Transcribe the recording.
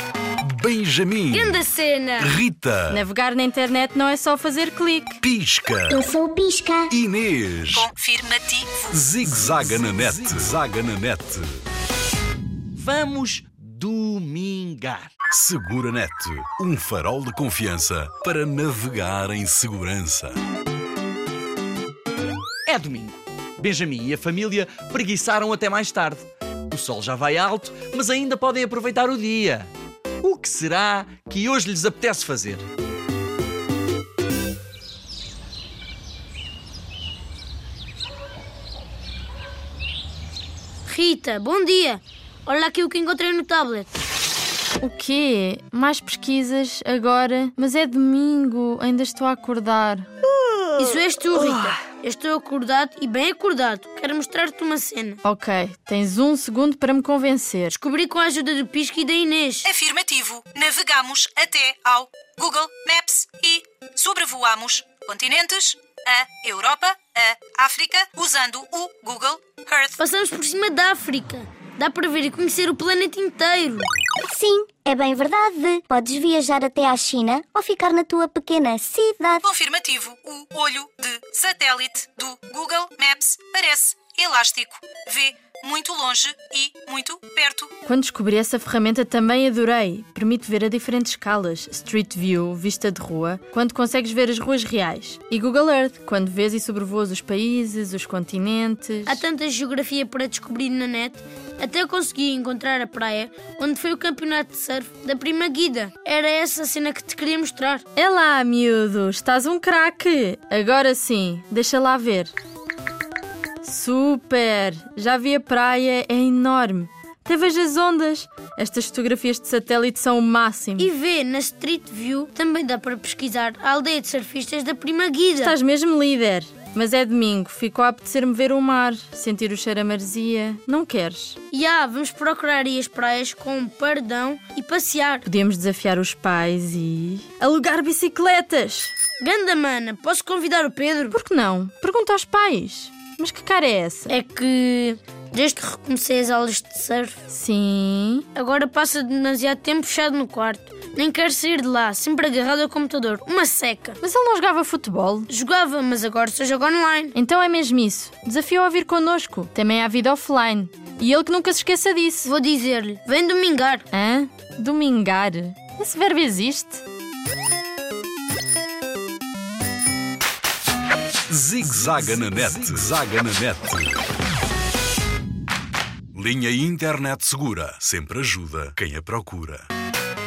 Benjamin, Grande cena! Rita, Navegar na internet não é só fazer clique. Pisca, Eu sou o Pisca. Inês. Confirmativo. Zigzaga na net, zaga na net. Vamos domingar. Segura net, um farol de confiança para navegar em segurança. É domingo. Benjamin e a família preguiçaram até mais tarde. O sol já vai alto, mas ainda podem aproveitar o dia. O que será que hoje lhes apetece fazer? Rita, bom dia! Olha aqui o que encontrei no tablet. O quê? Mais pesquisas agora? Mas é domingo, ainda estou a acordar. Isso és tu, Rita. Eu estou acordado e bem acordado. Quero mostrar-te uma cena. Ok, tens um segundo para me convencer. Descobri com a ajuda do Pisco e da Inês. Afirmativo. Navegamos até ao Google Maps e sobrevoamos continentes, a Europa, a África, usando o Google Earth. Passamos por cima da África. Dá para ver e conhecer o planeta inteiro. Sim, é bem verdade. Podes viajar até à China ou ficar na tua pequena cidade. Confirmativo. O olho de satélite do Google Maps parece elástico. Vê muito longe e muito perto. Quando descobri essa ferramenta também adorei. Permite ver a diferentes escalas: Street View, vista de rua, quando consegues ver as ruas reais. E Google Earth, quando vês e sobrevoas os países, os continentes. Há tanta geografia para descobrir na net, até consegui encontrar a praia onde foi o campeonato de surf da Prima Guida. Era essa a cena que te queria mostrar. É lá, miúdo, estás um craque! Agora sim, deixa lá ver. Super! Já vi a praia, é enorme. Até vejo as ondas. Estas fotografias de satélite são o máximo. E vê na Street View também dá para pesquisar a aldeia de surfistas da Prima Guida. Estás mesmo líder. Mas é domingo, ficou a apetecer-me ver o mar, sentir o cheiro a maresia. Não queres? E ah, vamos procurar aí as praias com um pardão e passear. Podemos desafiar os pais e. alugar bicicletas! Ganda mana, posso convidar o Pedro? Por que não? Pergunta aos pais. Mas que cara é essa? É que desde que recomecei as aulas de surf, Sim. agora passa demasiado tempo fechado no quarto. Nem quero sair de lá, sempre agarrado ao computador. Uma seca. Mas ele não jogava futebol. Jogava, mas agora só jogo online. Então é mesmo isso. Desafio a vir connosco. Também há vida offline. E ele que nunca se esqueça disso. Vou dizer-lhe, vem domingar. Hã? Domingar? Esse verbo existe? Zigzaga na net, zaga na net. Linha Internet Segura sempre ajuda quem a procura.